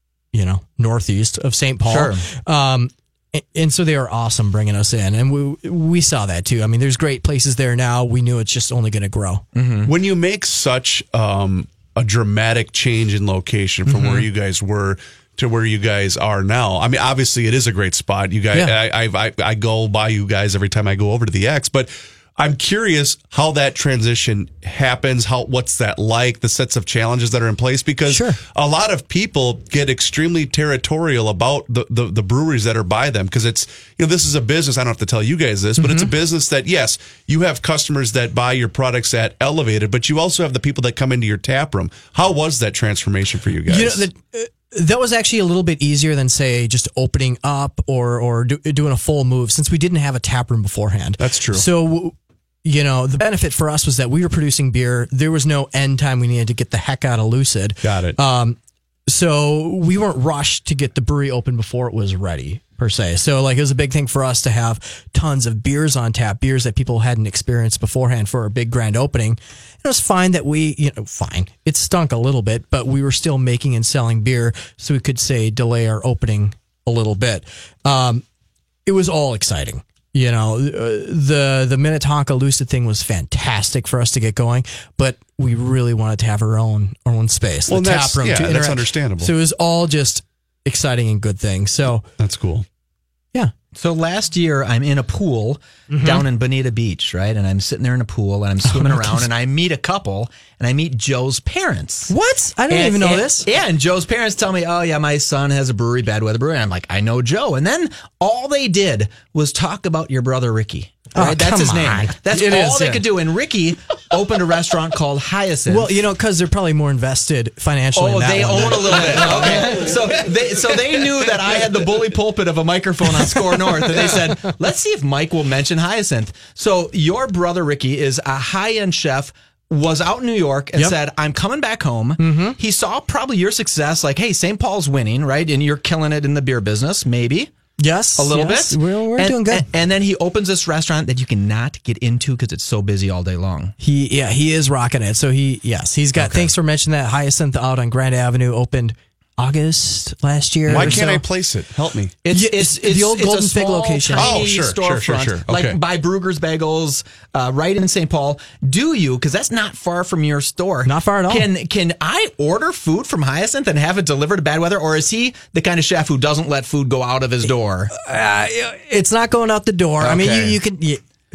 you know, northeast of St. Paul. Sure. Um, a- and so they were awesome bringing us in, and we we saw that too. I mean, there's great places there now. We knew it's just only going to grow. when you make such um, a dramatic change in location from where you guys were to where you guys are now, I mean, obviously it is a great spot. You guys, Yeah. I, I, I, I go by you guys every time I go over to the X, but I'm curious how that transition happens. How what's that like? The sets of challenges that are in place because Sure. a lot of people get extremely territorial about the, the, the breweries that are by them because it's you know this is a business i don't have to tell you guys this but Mm-hmm. it's a business that yes you have customers that buy your products at elevated but you also have the people that come into your tap room how was that transformation for you guys You know, that, uh, that was actually a little bit easier than say just opening up or or do, doing a full move since we didn't have a tap room beforehand. That's true. So. w- You know, the benefit for us was that we were producing beer. There was no end time we needed to get the heck out of Lucid. Got it. Um, so we weren't rushed to get the brewery open before it was ready, per se. So, like, it was a big thing for us to have tons of beers on tap, beers that people hadn't experienced beforehand for our big grand opening. And it was fine that we, you know, fine. It stunk a little bit, but we were still making and selling beer. So we could say delay our opening a little bit. Um, it was all exciting. You know, uh, the the Minnetonka Lucid thing was fantastic for us to get going, but we really wanted to have our own our own space, Well, the that's- tap room. yeah, to that's interact. understandable. So it was all just exciting and good things. So that's cool yeah, So last year, I'm in a pool down in Bonita Beach, right? And I'm sitting there in a pool and I'm swimming around and I meet a couple and I meet Joe's parents. what? I didn't And- even know and- this. Yeah, and Joe's parents tell me, "Oh yeah, my son has a brewery, Bad Weather Brewery." And I'm like, "I know Joe." And then all they did was talk about your brother Ricky. Oh, Right? That's come his on. name. That's It all is, they yeah. could do. And Ricky opened a restaurant called Hyacinth. Well, you know, because they're probably more invested financially. Oh, in that they one. own a little bit. Okay, so they so they knew that I had the bully pulpit of a microphone on Score North, and they said, "Let's see if Mike will mention Hyacinth." So your brother Ricky is a high end chef. Was out in New York and Yep. Mm-hmm. said, "I'm coming back home." He saw probably your success, like, "Hey, St. Paul's winning, right? And you're killing it in the beer business, maybe." Yes, a little yes, bit. We're, we're and, doing good. And, and then he opens this restaurant that you cannot get into because it's so busy all day long. He yeah, he is rocking it. So he yes, he's got thanks for mentioning that Hyacinth out on Grand Avenue opened August last year. Why or can't I so. place it? Help me. It's, Yeah, it's, it's the it's old it's a Golden Fig small, location. tiny Oh, sure, sure, sure, storefront, sure. Okay. Like by Brugger's Bagels, uh, right in St. Paul. Do you? Because that's not far from your store. Not far at all. Can can I order food from Hyacinth and have it delivered to bad weather, or is he the kind of chef who doesn't let food go out of his door? Uh, It's not going out the door. I mean, you Okay. you could. You,